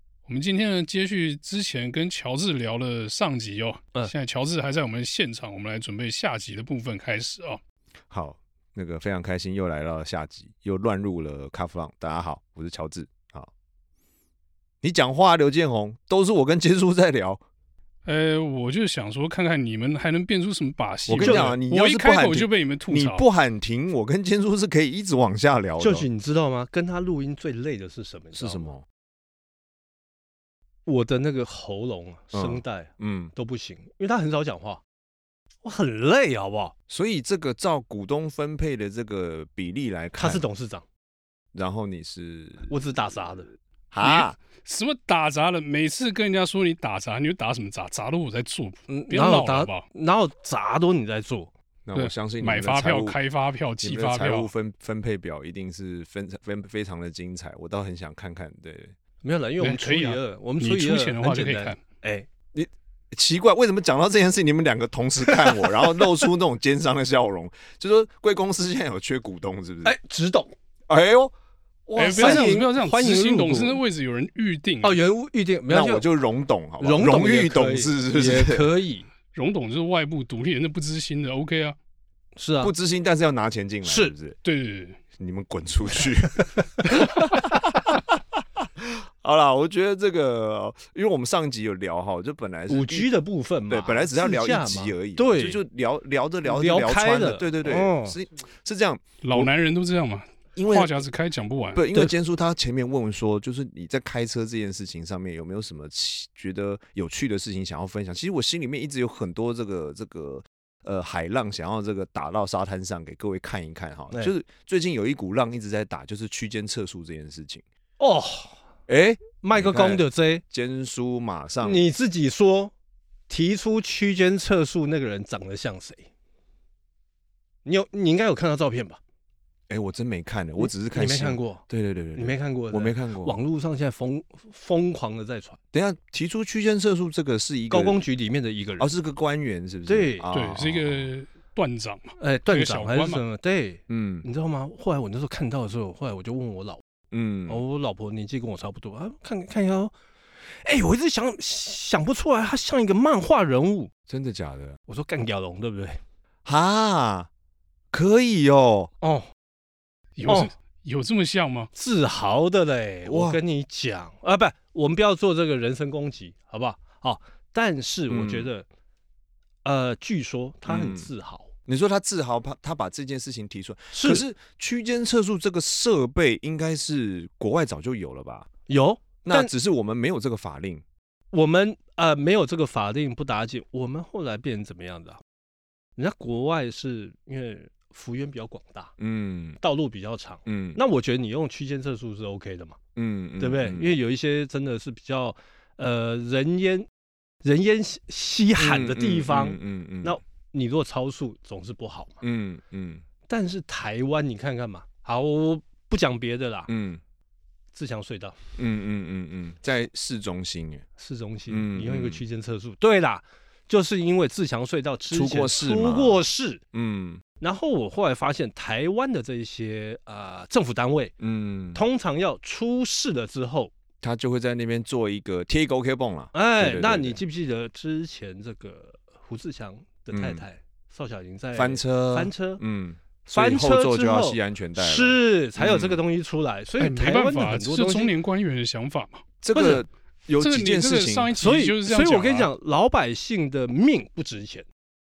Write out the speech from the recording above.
我们今天呢，接续之前跟乔治聊了上集哦，嗯现在乔治还在我们现场，我们来准备下集的部分开始哦。好，那个非常开心，又来到了下集，又乱入了卡弗朗。大家好，我是乔治。好，你讲话，啊刘建宏，都是我跟坚叔在聊。呃，我就想说，看看你们还能变出什么把戏。我跟你讲啊你我要一是不开喊口停就被你们吐你槽。不喊停，我跟坚叔是可以一直往下聊的。哦就许你知道吗？跟他录音最累的是什么？你知是道吗什？么？我的那个喉咙啊，嗯声带啊嗯，都不行，因为他很少讲话，我很累，好不好？所以这个照股东分配的这个比例来看，他是，董事长，然后你是我只是打杂的。啊，什么打杂了？每次跟人家说你打杂，你就打什么杂？杂的我在做，嗯，不要闹哪有了好打不好？哪有杂都你在做？那对我相信你买们的发财票、务开发票、你寄们的发财务票。分分配表一定是分分非常的精彩，我倒很想看看。对，没有了，因为我们对除可以以啊二，我们你除以出钱的二话很就可以简单看。。哎，奇怪，为什么讲到这件事，你们两个同时看我，然后露出那种奸商的笑容？ 就说贵公司现在有缺股东，是不是？哎，只懂哎呦，哇哎，不要这样欢子，迎不要这样子。欢迎执行入董事股那位置有人预定哦，原屋预定，没那有我就荣董好不好？荣荣董也誉可以董事是不也是？可以，荣董就是外部独立人，那不知心的，OK 啊？是啊不，知心，但是要拿钱进来，是是不是？对对对对，你们滚出去！ 好啦，我觉得这个，因为我们上集有聊哈，就本来是五 G 的部分嘛，对，本来只是要聊自驾一嘛集而已，对，就就聊聊着聊着聊聊开穿了对对对，哦是是这样，老男人都这样嘛，因为话匣子开讲不完。不，因对为坚叔他前面问说，就是你在开车这件事情上面有没有什么其觉得有趣的事情想要分享？其实我心里面一直有很多这个这个呃海浪想要这个打到沙滩上给各位看一看哈。对就是最近有一股浪一直在打，就是区间测速这件事情。哦，哎，卖个公的 J，坚叔马上你自己说，提出区间测速那个人长得像谁？你有你应该有看到照片吧？哎，我真没看呢，我只是看你没新看。过，对对对对，你对没看过，我没看看过。网络上现在疯疯狂的在传，等一下提出区间测速这个是一个高工局里面的一个人哦，，是个官员是不是？对啊对，是一个段长嘛。哎，段小长官还嘛是什么？对，嗯你知道吗？后来我那时候看到的时候，后来我就问我老嗯哦，我老婆年纪跟我差不多啊，看看一下哦。哎、我一直想想不出来，他像一个漫画人物。真的假的？我说干屌龙对不对？哈，可以哦，哦，有哦这有这么像吗？自豪的嘞！哇我跟你讲啊，不，我们不要做这个人身攻击，好不好？好，但是我觉得，呃，据说他很嗯自豪，你说他自豪，他他把这件事情提出来，是可是区间测速这个设备应该是国外早就有了吧？有那但只是我们没有这个法令。我们呃没有这个法令不打紧，我们后来变成怎么样的啊、人家国外是因为幅员比较广大，嗯道路比较长。嗯那我觉得你用区间测速是 OK 的嘛，嗯对不对？因为有一些真的是比较呃人烟人烟稀稀罕的地方，嗯嗯那你若超速总是不好嘛。嗯嗯但是台湾你看看嘛，好，我不讲别的啦，嗯自强隧道嗯嗯嗯嗯，在市中心耶，市中心，嗯你用一个嗯区间测速，对啦，就是因为自强隧道之前出过事出嘛过事。嗯然后我后来发现，台湾的这一些呃政府单位，嗯，通常要出事了之后，他就会在那边做一个贴一个 OK 泵啦。哎，对对那对你对记不记得之前这个胡志强的太太、邵小莹在嗯翻车翻车，嗯，所以翻后车座就之要后系安全带了。是才有这个东西出来，所哎，以没台办湾的法，很这多是东中西，年官员的想法嘛。这不是个有这个几你件这个事情，上一集所以就是这所样以我跟你啊，讲，老百姓的命不值钱，